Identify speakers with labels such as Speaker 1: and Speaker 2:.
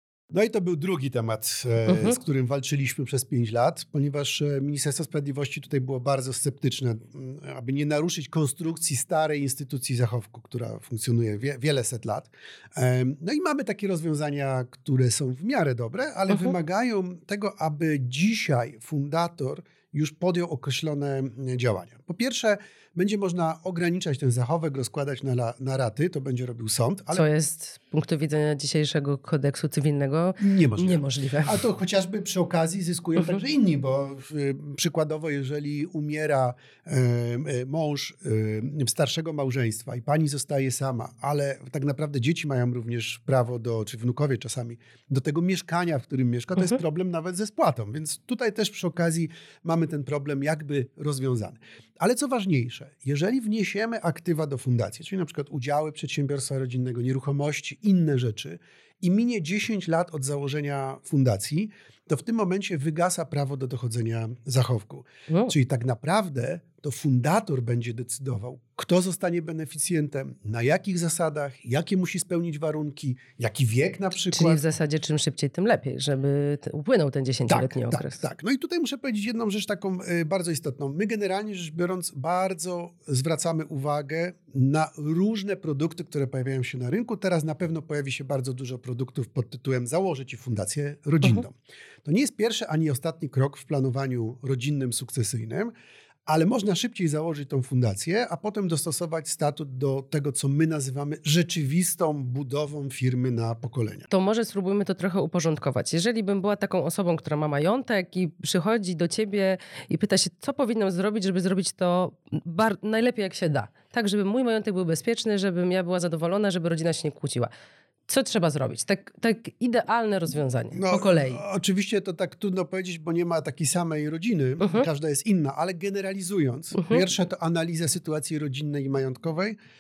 Speaker 1: No i to był drugi temat, e, mhm. z którym walczyliśmy przez pięć lat, ponieważ e, Ministerstwo Sprawiedliwości tutaj było bardzo sceptyczne, aby nie naruszyć konstrukcji starej instytucji zachowku, która funkcjonuje wie, wiele set lat. No i mamy takie rozwiązania, które są w miarę dobre, ale mhm. wymagają tego, aby dzisiaj fundator już podjął określone działania. Po pierwsze, będzie można ograniczać ten zachowek, rozkładać na, na raty, to będzie robił sąd.
Speaker 2: Ale... Co jest z punktu widzenia dzisiejszego kodeksu cywilnego
Speaker 1: niemożliwe.
Speaker 2: niemożliwe.
Speaker 1: A to chociażby przy okazji zyskują mhm. także inni, bo y, przykładowo, jeżeli umiera y, y, mąż starszego małżeństwa i pani zostaje sama, ale tak naprawdę dzieci mają również prawo do, czy wnukowie czasami, do tego mieszkania, w którym mieszka, to mhm. jest problem nawet ze spłatą. Więc tutaj też przy okazji mamy ten problem jakby rozwiązany. Ale co ważniejsze, jeżeli wniesiemy aktywa do fundacji, czyli na przykład udziały przedsiębiorstwa rodzinnego, nieruchomości, inne rzeczy, i minie 10 lat od założenia fundacji, to w tym momencie wygasa prawo do dochodzenia zachowku. No. Czyli tak naprawdę to fundator będzie decydował, kto zostanie beneficjentem, na jakich zasadach, jakie musi spełnić warunki, jaki wiek na przykład.
Speaker 2: Czyli w zasadzie czym szybciej, tym lepiej, żeby upłynął ten dziesięcioletni
Speaker 1: tak,
Speaker 2: okres.
Speaker 1: Tak, tak. No i tutaj muszę powiedzieć jedną rzecz taką y, bardzo istotną. My generalnie rzecz biorąc bardzo zwracamy uwagę na różne produkty, które pojawiają się na rynku. Teraz na pewno pojawi się bardzo dużo produktów pod tytułem założyć i fundację rodzinną. Mhm. To nie jest pierwszy ani ostatni krok w planowaniu rodzinnym sukcesyjnym ale można szybciej założyć tą fundację, a potem dostosować statut do tego, co my nazywamy rzeczywistą budową firmy na pokolenia.
Speaker 2: To może spróbujmy to trochę uporządkować. Jeżeli bym była taką osobą, która ma majątek i przychodzi do ciebie i pyta się, co powinnam zrobić, żeby zrobić to najlepiej jak się da. Tak, żeby mój majątek był bezpieczny, żebym ja była zadowolona, żeby rodzina się nie kłóciła co trzeba zrobić? Tak, tak idealne rozwiązanie no, po kolei.
Speaker 1: Oczywiście to tak trudno powiedzieć, bo nie ma takiej samej rodziny, uh mhm. -huh. każda jest inna, ale generalizując, uh mhm. -huh. pierwsze to analiza sytuacji rodzinnej i majątkowej,